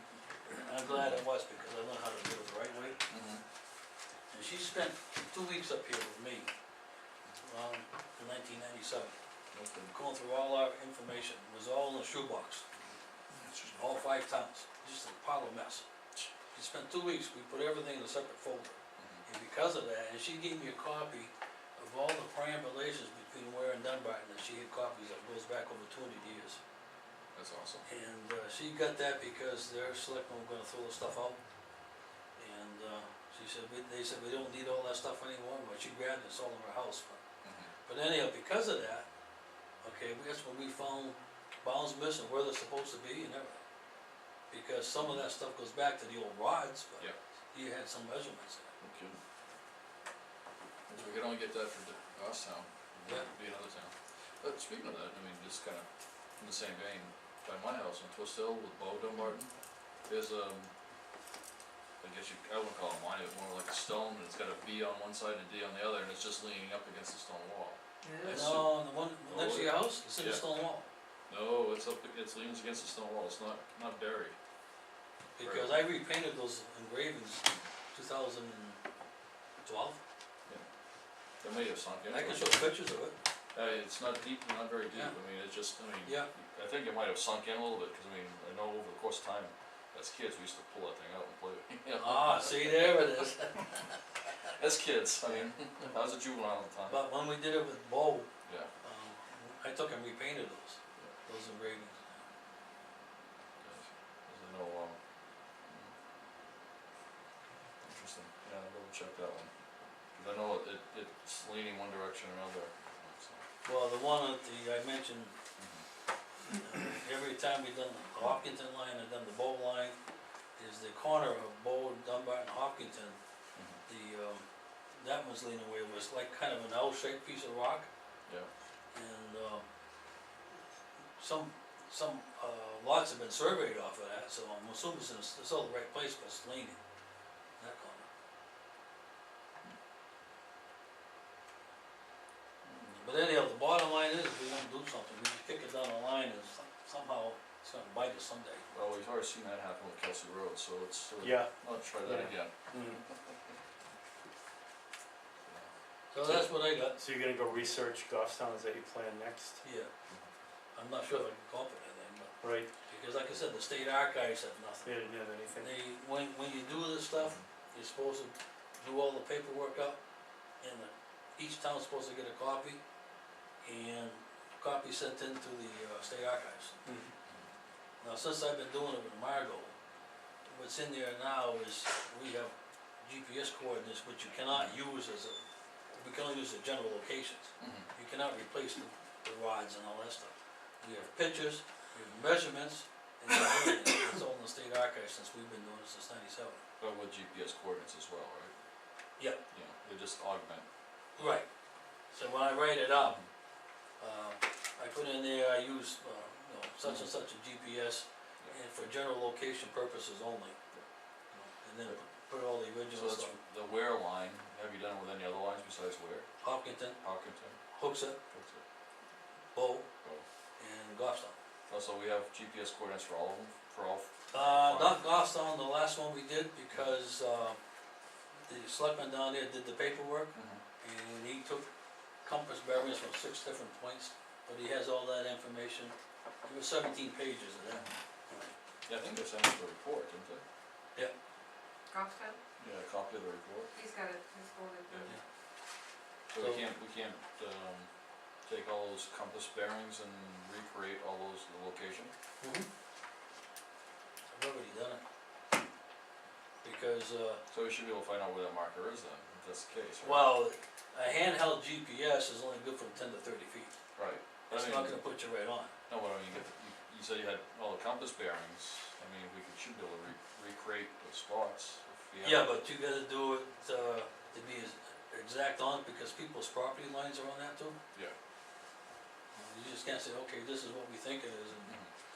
And I'm glad it was because I learned how to do it the right way. And she spent two weeks up here with me, um, in nineteen ninety-seven. Okay. Going through all our information, it was all in a shoebox, all five towns, just a pile of mess. She spent two weeks, we put everything in a separate folder. And because of that, and she gave me a copy of all the triangulations between Ware and Dunbarton, and she had copies that goes back over twenty years. That's awesome. And, uh, she got that because their selectmen were gonna throw the stuff out. And, uh, she said, we, they said, we don't need all that stuff anymore, but she grabbed it, it's all in her house, but. Mm-hmm. But anyhow, because of that, okay, that's when we found bounds missing, where they're supposed to be and everything. Because some of that stuff goes back to the old rods, but Yeah. you had some measurements in it. Okay. If we could only get that for the- us now, it Yeah. would be another town. But speaking of that, I mean, just kinda in the same vein, by my house on Twist Hill with Bo Dumbarton, there's um, I guess you, I wouldn't call it mine, it's more like a stone, and it's got a V on one side and a D on the other, and it's just leaning up against the stone wall. Yes. Yeah. No, uh, the one next to your house, it's in the Oh, Yeah. stone wall, No, it's up, it's leans against the stone wall, it's not, not buried. because I repainted those engravings in two thousand and twelve, It may have sunk in. and I can show pictures of it, Uh, it's not deep, not very deep, Yeah. I mean, it's just, I mean, yeah, I think it might have sunk in a little bit, cause I mean, I know over the course of time, as kids, we used to pull that thing out and play with it. you know? ah, see, there it is. As kids, I mean, I was a juvenile at the time, But when we did it with Bo, yeah. um, I took and repainted those, those engravings. Cause I know, um. mm-hmm. Interesting, yeah, I'll go check that one, cause I know it, it- it's leaning one direction or another, so. Well, the one at the, I mentioned, uh, every time we done the Hopkinton line, I done the Bow line, is the corner of Bow, Dunbar and Hopkinton, the, um, that one's leaning away, was like kind of an L-shaped piece of rock, Yeah, and, um, some, some, uh, lots have been surveyed off of that, so I'm assuming it's, in- it's all the right place, but it's leaning, that corner. But anyhow, the bottom line is, if we don't do something, we just kick it down the line, and some- somehow, it's gonna bite us someday. well, we've already seen that happen with Kelsey Road, so let's, sort of- Yeah. Mm. let's try Yeah. that again. So that's what I got, So you're gonna go research golf towns that you plan next, yeah. I'm not sure if I can call it anything, but, right? because like I said, the state archives have nothing. They didn't have anything. They, when, when you do this stuff, you're supposed to do all the paperwork up, and the- each town's supposed to get a copy, and a copy sent in to the, uh, state archives. Mhm. Now, since I've been doing it with Margot, what's in there now is we have GPS coordinates, which you cannot use as a, we can only use the general locations. Mhm. You cannot replace the, the rods and all that stuff. We have pictures, we have measurements, and we have everything. it's all in the state archives since we've been doing it since ninety-seven. But with GPS coordinates as well, right? Yep. Yeah, they just augment. Right. So when I write it up, um, I put in there, I use, uh, you know, such and such a GPS, and for general location purposes only. You know, And then put all the So original that's stuff, the where line, have you done it with any other lines besides where? Hopkinton, Hopkinton, Hooksett, that's it. Bow, Bow. and Goffstown. Also, Oh, we have GPS coordinates for all of them, for all, Uh, not Goffstown, the last one we did, because, uh, the selectman down there did the paperwork, and he took compass bearings from six different points, but he has all that information. There were seventeen pages of that. yeah, I think they sent us the report, didn't they? Goffstown, Yeah, a copy of the report. he's got it, he's holding it. Yeah. So we So- can't, we can't, um, take all those compass bearings and recreate all those, the location? I've already done it. Because, uh, So we should be able to find out where that marker is then, if that's the case, right? well, a handheld GPS is only good from ten to thirty feet, Right. But I it's mean, not gonna put you right on. No, but I mean, you get, you, you said you had all the compass bearings, I mean, we could, should be able to re- recreate those spots if we have. Yeah, but you gotta do it, uh, to be as exact on, because people's property lines are on that too. Yeah. You just can't say, okay, this is what we think it is, and Mhm.